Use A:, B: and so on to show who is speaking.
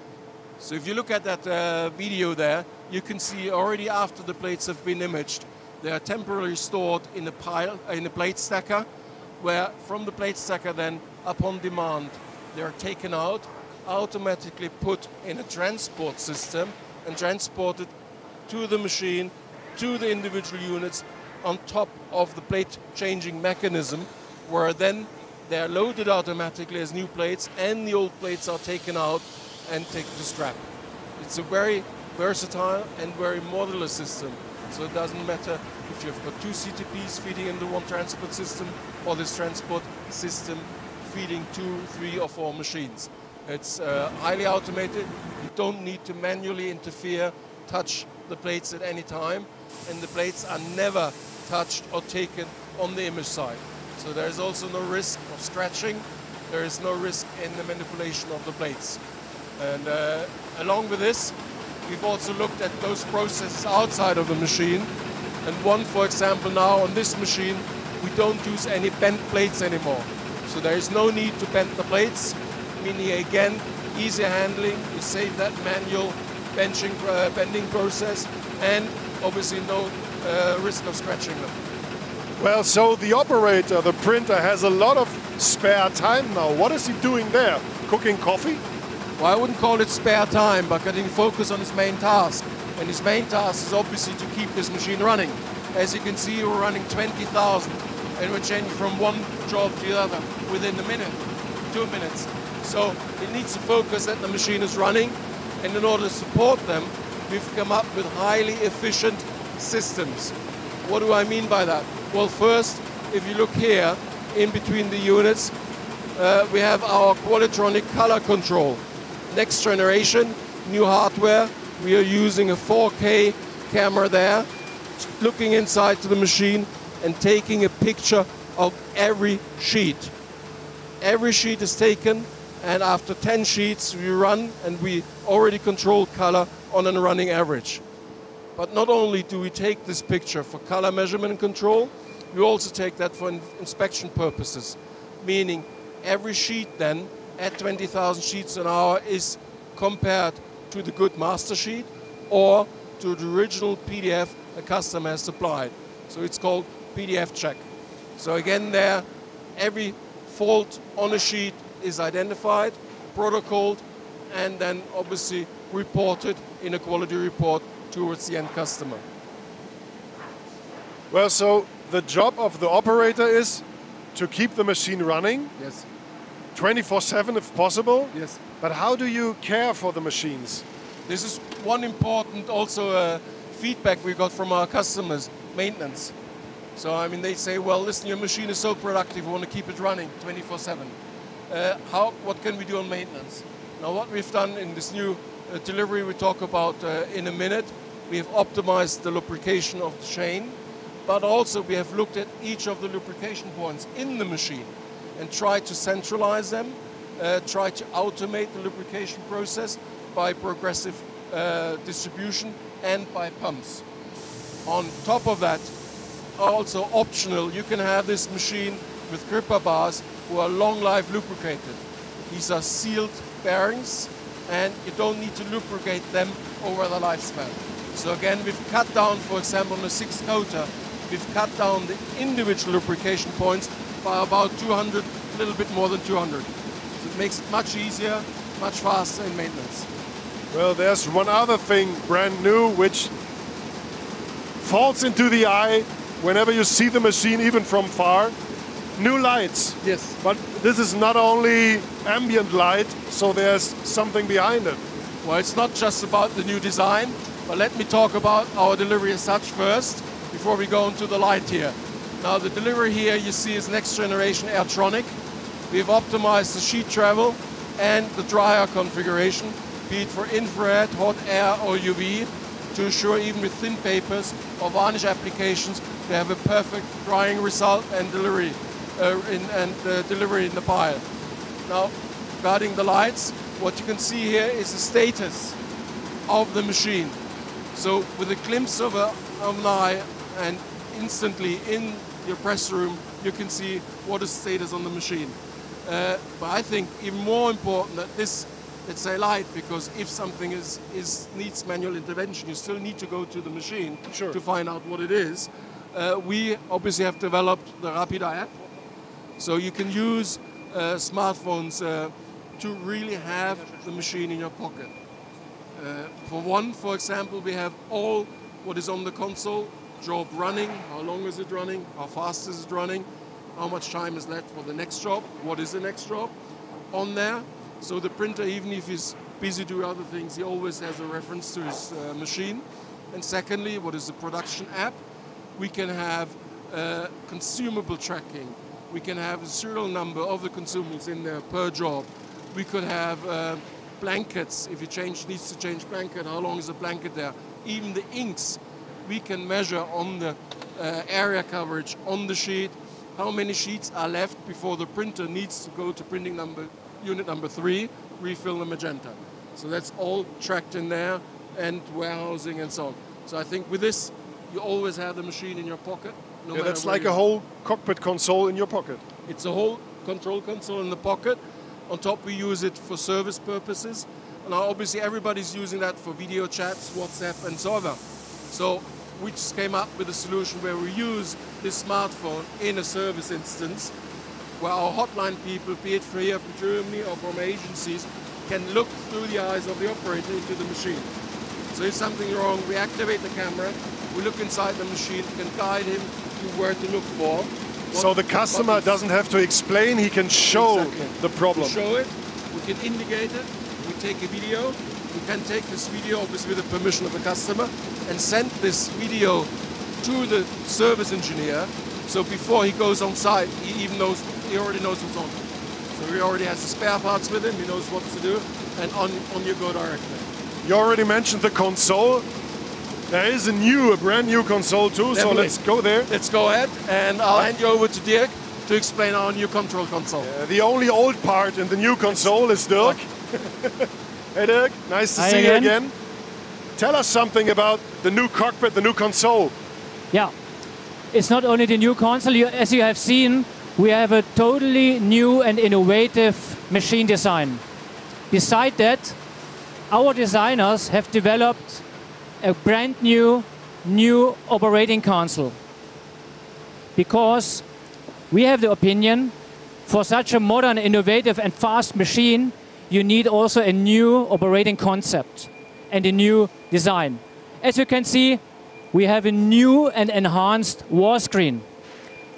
A: So if you look at that uh, video there, you can see already after the plates have been imaged, they are temporarily stored in a pile, in a plate stacker, where from the plate stacker then, upon demand, they are taken out, automatically put in a transport system and transported to the machine, to the individual units, on top of the plate changing mechanism where then they are loaded automatically as new plates and the old plates are taken out and taken to scrap. It's a very versatile and very modular system. So it doesn't matter if you've got two CTPs feeding into one transport system or this transport system feeding two, three or four machines. It's uh, highly automated. You don't need to manually interfere, touch the plates at any time. And the plates are never touched or taken on the image side. So there is also no risk of scratching. There is no risk in the manipulation of the plates. And uh, along with this, we've also looked at those processes outside of the machine. And one, for example, now on this machine, we don't use any bent plates anymore. So there is no need to bend the plates, meaning again, easy handling, you save that manual benching, uh, bending process, and obviously no uh, risk of scratching them.
B: Well, so the operator, the printer, has a lot of spare time now. What is he doing there? Cooking coffee?
A: Well, I wouldn't call it spare time, but getting focus on his main task. And his main task is obviously to keep this machine running. As you can see, we're running 20,000 and we're changing from one job to the other within a minute, two minutes. So it needs to focus that the machine is running. And in order to support them, we've come up with highly efficient systems. What do I mean by that? Well, first, if you look here, in between the units, uh, we have our Qualitronic color control. Next generation, new hardware. We are using a 4K camera there, looking inside to the machine and taking a picture of every sheet. Every sheet is taken, and after 10 sheets, we run and we already control color on a running average. But not only do we take this picture for color measurement and control, we also take that for inspection purposes, meaning every sheet then at 20,000 sheets an hour is compared to the good master sheet or to the original PDF a customer has supplied. So it's called PDF check. So again there, every fault on a sheet is identified, protocoled, and then obviously reported in a quality report towards the end customer.
B: Well, so the job of the operator is to keep the machine running
A: Yes.
B: 24 7 if possible.
A: Yes.
B: But how do you care for the machines?
A: This is one important also uh, feedback we got from our customers, maintenance. So I mean, they say, well, listen, your machine is so productive, we want to keep it running 24/7. Uh, how? What can we do on maintenance? Now, what we've done in this new uh, delivery we talk about uh, in a minute, we have optimized the lubrication of the chain, but also we have looked at each of the lubrication points in the machine and tried to centralize them, uh, try to automate the lubrication process by progressive uh, distribution and by pumps. On top of that, also optional, you can have this machine with gripper bars who are long life lubricated. These are sealed bearings and you don't need to lubricate them over the lifespan. So again, we've cut down, for example, on the six coater, we've cut down the individual lubrication points by about 200, a little bit more than 200. So it makes it much easier, much faster in maintenance.
B: Well, there's one other thing brand new which falls into the eye whenever you see the machine, even from far. New lights.
A: Yes.
B: But this is not only ambient light, so there's something behind it.
A: Well, it's not just about the new design, but let me talk about our delivery as such first, before we go into the light here. Now, the delivery here you see is next generation Airtronic. We've optimized the sheet travel and the dryer configuration, be it for infrared, hot air, or UV, to ensure even with thin papers or varnish applications, they have a perfect drying result and delivery in, and uh, delivery in the pile. Now, regarding the lights, what you can see here is the status of the machine. So with a glimpse of, a, of an eye and instantly in your press room, you can see what is the status on the machine. Uh, but I think even more important that this, let's say light, because if something is, is needs manual intervention, you still need to go to the machine
B: Sure.
A: to find out what it is. Uh, we obviously have developed the Rapida app, so you can use uh, smartphones uh, to really have the machine in your pocket. Uh, for one, for example, we have all what is on the console, job running, how long is it running, how fast is it running, how much time is left for the next job, what is the next job on there. So the printer, even if he's busy doing other things, he always has a reference to his uh, machine. And secondly, what is the production app? We can have uh, consumable tracking. We can have a serial number of the consumables in there per job. We could have uh, blankets. If you change needs to change blanket, how long is the blanket there? Even the inks, we can measure on the uh, area coverage on the sheet. How many sheets are left before the printer needs to go to printing number unit number three, refill the magenta. So that's all tracked in there, and warehousing and so on. So I think with this, you always have the machine in your pocket. No
B: Yeah, that's like a whole cockpit console in your pocket.
A: It's a whole control console in the pocket. On top, we use it for service purposes. Now, obviously, everybody's using that for video chats, WhatsApp, and so on. So, we just came up with a solution where we use this smartphone in a service instance where our hotline people, be it from here from Germany or from agencies, can look through the eyes of the operator into the machine. So if something wrong, we activate the camera, we look inside the machine, can guide him where to look for.
B: So the customer doesn't have to explain, he can show
A: Exactly.
B: the problem.
A: We show it, we can indicate it, we take a video, we can take this video obviously with the permission of the customer and send this video to the service engineer. So before he goes on site, he even knows, he already knows what's on. So he already has the spare parts with him, he knows what to do, and on, on you go directly.
B: You already mentioned the console. There is a new, a brand new console too, so let's go there.
A: Let's go ahead, and I'll hand you over to Dirk to explain our new control console.
B: Uh, the only old part in the new console is Dirk. hey Dirk, nice to
C: Hi
B: see
C: again.
B: you again. Tell us something about the new cockpit, the new console.
C: Yeah, it's not only the new console. You, as you have seen, we have a totally new and innovative machine design. Beside that, our designers have developed a brand new, new operating console. Because we have the opinion, for such a modern, innovative, and fast machine, you need also a new operating concept and a new design. As you can see, we have a new and enhanced wall screen.